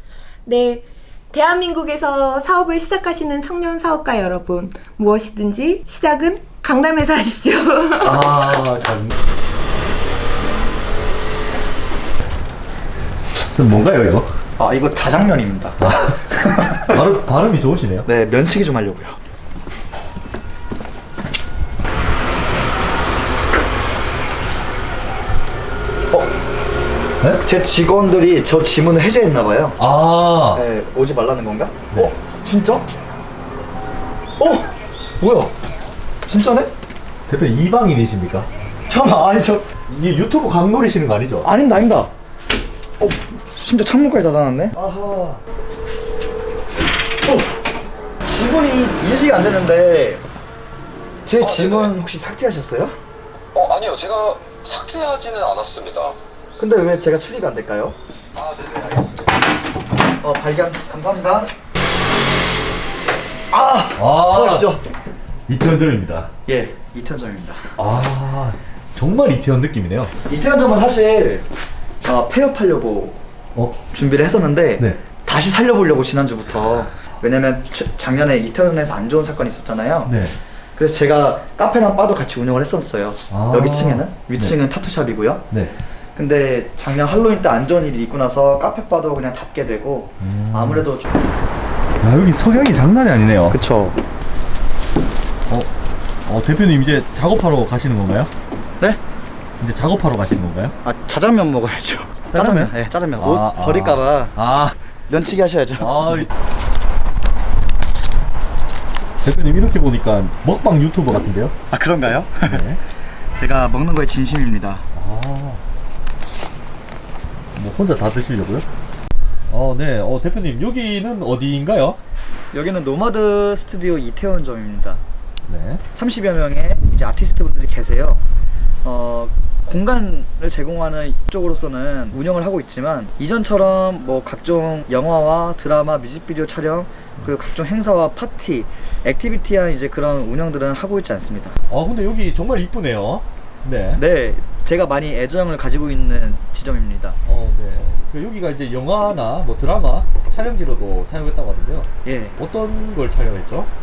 네. 대한민국에서 사업을 시작하시는 청년 사업가 여러분, 무엇이든지 시작은 강남에서 하십시오. 아, 참. 그럼 뭔가요 이거? 아 이거 자장면입니다. 발음 발음이 좋으시네요. 네 면치기 좀 하려고요. 어? 네? 제 직원들이 저 지문을 해제했나 봐요. 아, 네, 오지 말라는 건가? 네. 어? 진짜? 어? 뭐야? 진짜네? 대표님 이방인이십니까? 잠깐만 아니 저 이게 유튜브 강 노리시는 거 아니죠? 아닙니다 아닙니다 어? 심지어 창문까지 닫아놨네? 아하 어! 지문이 인식이 안 되는데 제 지문 혹시 삭제하셨어요? 어 아니요 제가 삭제하지는 않았습니다. 근데 왜 제가 출입이 안 될까요? 아 네네 알겠습니다. 어 발견 감사합니다 아! 아, 들어가시죠 이태원점입니다. 예 이태원점입니다 아, 정말 이태원 느낌이네요. 이태원점은 사실 어, 폐업하려고 어, 준비를 했었는데 네. 다시 살려보려고 지난주부터 왜냐면 최- 작년에 이태원에서 안 좋은 사건이 있었잖아요. 네. 그래서 제가 카페랑 바도 같이 운영을 했었어요. 아. 여기 층에는 위층은 타투샵이고요. 네. 근데 작년 할로윈 때 안 좋은 일이 있고 나서 카페 바도 그냥 닫게 되고 음. 아무래도 좀 야 여기 석양이 장난이 아니네요. 그쵸. 어, 어 대표님 이제 작업하러 가시는 건가요? 네? 이제 작업하러 가시는 건가요? 아 짜장면 먹어야죠. 짜장면? 네, 짜장면. 아, 옷 아. 버릴까봐 아, 면치기 하셔야죠. 아. 이- 대표님 이렇게 보니까 먹방 유튜버 같은데요? 아 그런가요? 네. 제가 먹는 거에 진심입니다. 아. 뭐 혼자 다 드시려고요? 어, 네. 어, 대표님 여기는 어디인가요? 여기는 노마드 스튜디오 이태원점입니다. 네. 30여 명의 이제 아티스트 분들이 계세요. 어, 공간을 제공하는 쪽으로서는 운영을 하고 있지만 이전처럼 뭐 각종 영화와 드라마, 뮤직비디오 촬영 그리고 각종 행사와 파티, 액티비티한 이제 그런 운영들은 하고 있지 않습니다. 아, 근데 여기 정말 이쁘네요. 네. 네, 제가 많이 애정을 가지고 있는 지점입니다. 어, 네. 그 여기가 이제 영화나 뭐 드라마 촬영지로도 사용했다고 하던데요. 예, 어떤 걸 촬영했죠?